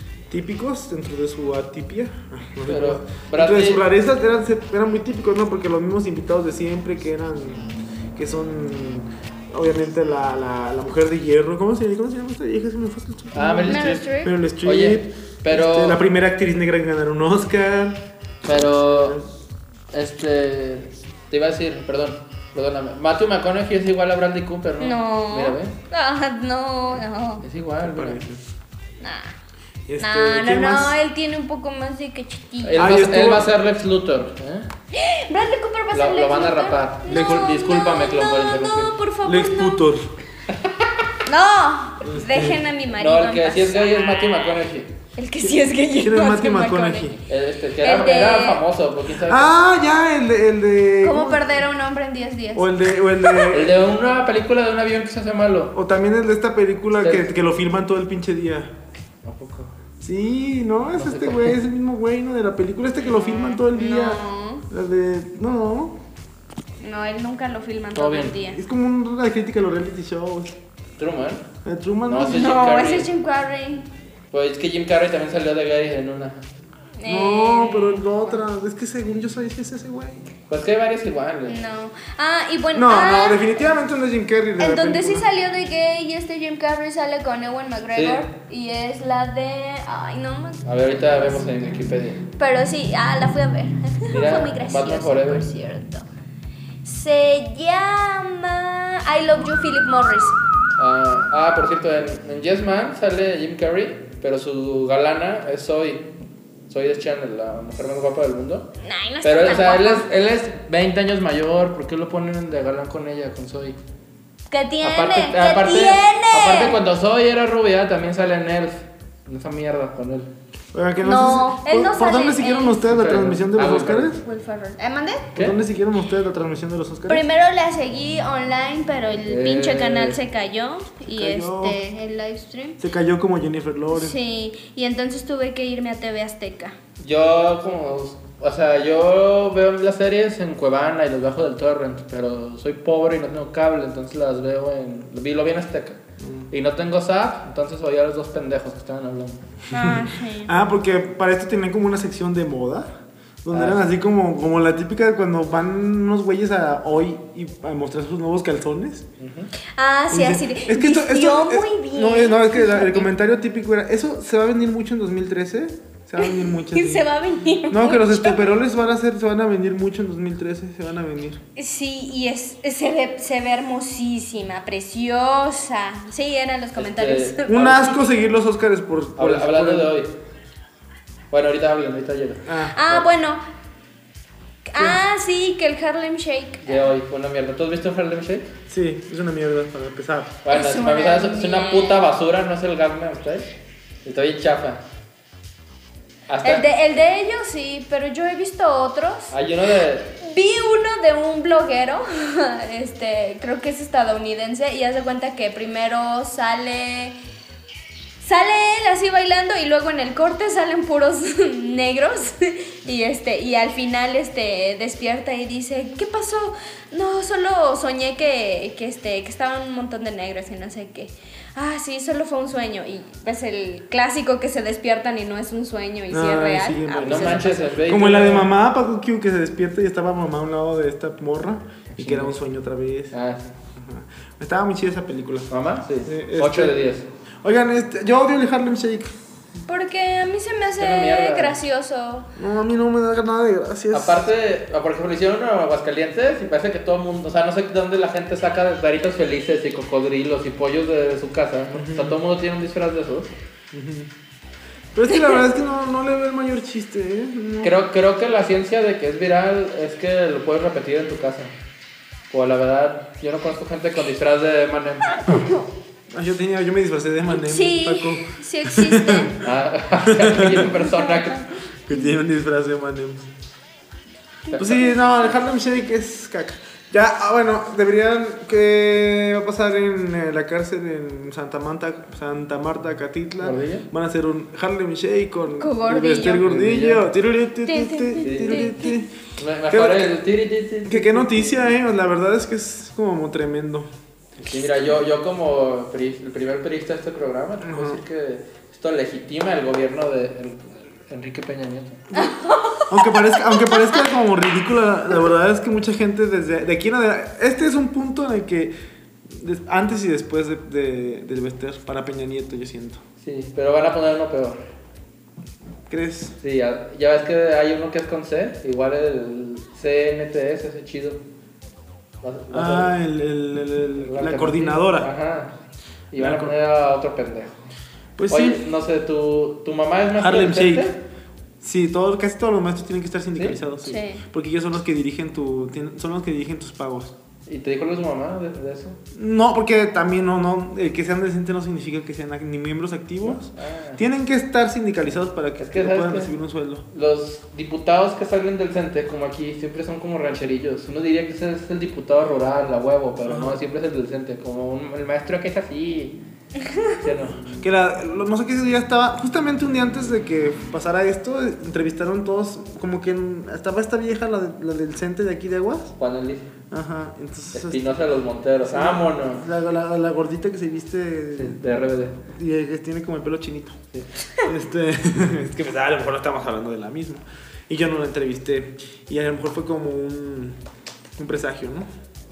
típicos dentro de su atipia. Ah, no sé Pero cómo- Brad dentro de su Pitt- rareza eran, eran muy típicos, ¿no? Porque los mismos invitados de siempre que eran, que son, obviamente, la, la, la mujer de hierro. ¿Cómo se, cómo se llama esta vieja? Se me fue el Ah, Meryl Meryl Streep. Streep. Meryl Streep. Oye, pero- Este, la primera actriz negra en ganar un Oscar. Pero. Este. Te iba a decir, perdón, perdóname. Matthew McConaughey es igual a Bradley Cooper, ¿no? No. Mira, ve. Ah, no, no. Es igual, mira. Parece. Nah. Este, Nah, no, ¿quién no, más? él tiene un poco más de cachetillo. Él, Ah, va, y estuvo- él va a ser Lex Luthor, ¿eh? Bradley Cooper va a Lo- ser lo Lex van a Luthor. rapar. No, Lex- no, discúlpame, Clon, por no, interrumpir. no, por favor. Lex no. Putor. No, dejen a mi marido. No, en el que sí es paz. gay es Matthew McConaughey. El que sí es gay. ¿Quién es Matthew McConaughey? Este, que era, El de- era famoso, porque quién sabe. Ah, ya, el de. El de ¿Cómo ¿cómo? perder a un hombre en 10 días? O el de. O el El de de una película de un avión que se hace malo. o también el de esta película Este- que, que lo filman todo el pinche día. ¿A poco? Sí, no, es No sé este cuál. güey, es el mismo güey, ¿no? De la película este que lo filman todo el día. La de. No, No, él nunca lo filman Todo todo bien. el día. es como una crítica a los reality shows. Truman. La de Truman, No, ¿no? ese es Jim No, Carrey. ese es Jim Carrey. Pues es que Jim Carrey también salió de gay en una. Eh, No, pero la otra. Es que según yo sabía que es ese güey. Pues que hay varios iguales. No. Ah, y bueno. No, ah, no, definitivamente no es Jim Carrey. de la En donde sí película. salió de gay y este Jim Carrey sale con Ewan McGregor y es la de... Ay, no me A ver, ahorita vemos en Wikipedia. Pero sí, ah, la fui a ver. Mira, Fue muy Batman graciosa, Forever. por cierto. Se llama I Love You Philip Morris. Ah, ah, por cierto, en, en Yes Man sale Jim Carrey, pero su galana es Zoe. Zoe es Channel, la mujer más guapa del mundo. Ay, no Pero, está o sea, tan él es, guapa. él es 20 años mayor. ¿Por qué lo ponen de galán con ella, con Zoe? ¿Qué tiene? ¿Qué aparte, tiene? aparte, cuando Zoe era rubia, también sale en Elf. En esa mierda con él. Oigan, que no, No, sé si- él no ¿Por, por sale dónde siguieron en- ustedes la transmisión de Ah, los bueno. Oscars? Will Ferrell. ¿Eh, mandé? ¿Por ¿Qué? dónde siguieron ustedes la transmisión de los Oscars? Primero la seguí online, pero el Eh. pinche canal se cayó y cayó. este el live stream. Se cayó como Jennifer Lawrence. Sí, y entonces tuve que irme a TV Azteca. Yo, como. O sea, yo veo las series en Cuevana y los bajo del torrent, pero soy pobre y no tengo cable, entonces las veo en. vi- Lo vi en Azteca. Y no tengo zap, entonces oía a los dos pendejos que estaban hablando. Ah, sí. Ah, porque para esto tenían como una sección de moda. Donde Ah. eran así como, como la típica de cuando van unos güeyes a hoy y a mostrar sus nuevos calzones. Ah, sí, Y así. dicen, de- es que esto, vistió esto- es- muy bien. No, es- no, es que la- el comentario típico era, eso se va a venir mucho en 2013. Se va a venir mucho. Y sí. se va a venir. No, que los mucho. estoperoles van a ser, se van a venir mucho en 2013, se van a venir. Sí, y es, se, ve, se ve hermosísima, preciosa. Sí, eran los comentarios. Este, Un asco seguir los Oscars por... por Habla- hablando por- de hoy. Bueno, ahorita hablan, ahorita llego. Ah, Ah, bueno. Ah, sí, que el Harlem Shake. De hoy, fue una mierda. ¿Tú has visto Harlem Shake? sí, es una mierda para empezar. Bueno, Es es, para una empezar, es- es una mierda. puta basura, no es el Gangnam Style. Está bien chafa. Hasta El de, el de ellos sí, pero yo he visto otros. hay uno de. Vi uno de un bloguero, este, creo que es estadounidense, y hace cuenta que primero sale. Sale él así bailando y luego en el corte salen puros negros y este y al final este despierta y dice ¿qué pasó? No solo soñé que, que este que estaban un montón de negros y no sé qué ah sí solo fue un sueño y ves el clásico que se despiertan y no es un sueño y sí Ah, es real sí, Ah, no pues No eso manches, el baby. Como la de mamá, Paco Q, que se despierta y estaba mamá a un lado de esta morra y que era un sueño otra vez. Ah, Ajá. Estaba muy chida esa película. ¿Mamá? Sí. Eh, este- 8 de 10. Oigan, este, yo odio el Harlem Shake. Porque a mí se me Pero mierda. hace gracioso. No, a mí no me da nada de gracias. Aparte, por ejemplo, hicieron en Aguascalientes y parece que todo el mundo, o sea, no sé de dónde la gente saca varitos felices y cocodrilos y pollos de su casa. porque, O sea, todo el mundo tiene un disfraz de esos. Pero es que la verdad es que no, no le veo el mayor chiste, ¿eh? No. Creo, creo que la ciencia de que es viral es que lo puedes repetir en tu casa. O la verdad, yo no conozco gente con disfraz de Manem. Ah, Yo, tenía, yo me disfracé de Manem, Sí, Paco. sí existe. Ah, hay una persona que- Que tiene un disfraz de Manem. Pues sí, no, el Harlem Shake es caca. Ya, ah, bueno, deberían. ¿Qué va a pasar en eh, la cárcel en Santa, Manta, Santa Marta, Catitla? ¿Gordillo? Van a hacer un Harlem Shake con, Con gordillo. Bester Gordillo. Gordillo. Tiruri, ti, ti, Ti, ti, ti, ti, tiruri, ti, ti. me- Mejor Creo el tiri, tiri, tiri. Que qué noticia, eh. La verdad es que es como tremendo. Sí, mira, yo, yo como pri- el primer periodista de este programa, te puedo decir que esto legitima el gobierno de en- Enrique Peña Nieto. Aunque parezca, aunque parezca como ridícula, la verdad es que mucha gente desde de aquí en adelante. Este es un punto en el que. des- antes y después de, de- del Bester para Peña Nieto, yo siento. Sí, pero van a poner uno peor. ¿Crees? Sí, ya, ya ves que hay uno que es con C, igual el CNTS, ese chido. Va- va a Ah, el- el- el- ser el- la la alternativa. coordinadora. Ajá. Y van La a co- poner a otro pendejo. Pues Oye, sí, no sé, ¿tu, tu mamá es más Harlem adolescente? Shake. Sí, todo, casi todos los maestros tienen que estar sindicalizados. Sí. sí. Sí. Porque ellos son los que dirigen tu, tien- son los que dirigen tus pagos. ¿Y te dijo lo de su mamá de, de eso? No, porque también no, no, el que sean decentes no significa que sean ac- ni miembros activos. Ah. Tienen que estar sindicalizados para que, Es que, no ¿sabes puedan qué? recibir un sueldo. Los diputados que salen del CENTE, como aquí, siempre son como rancherillos. Uno diría que ese es el diputado rural, la huevo, pero no, siempre es el del CENTE. Como un- el maestro que es así. ¿Sí o no? Que la, lo- no sé qué día estaba, justamente un día antes de que pasara esto, entrevistaron todos, como que en- estaba esta vieja, la, de- la del CENTE de aquí de Aguas. Juan Elis. Ajá, entonces... este, Espinosa de los Monteros. Vámonos. La, la, la gordita que se viste De RBD. y eh, que tiene como el pelo chinito. Este, es que pues, a lo mejor no estamos hablando de la misma. Y yo no la entrevisté. Y a lo mejor fue como un, un presagio, ¿no?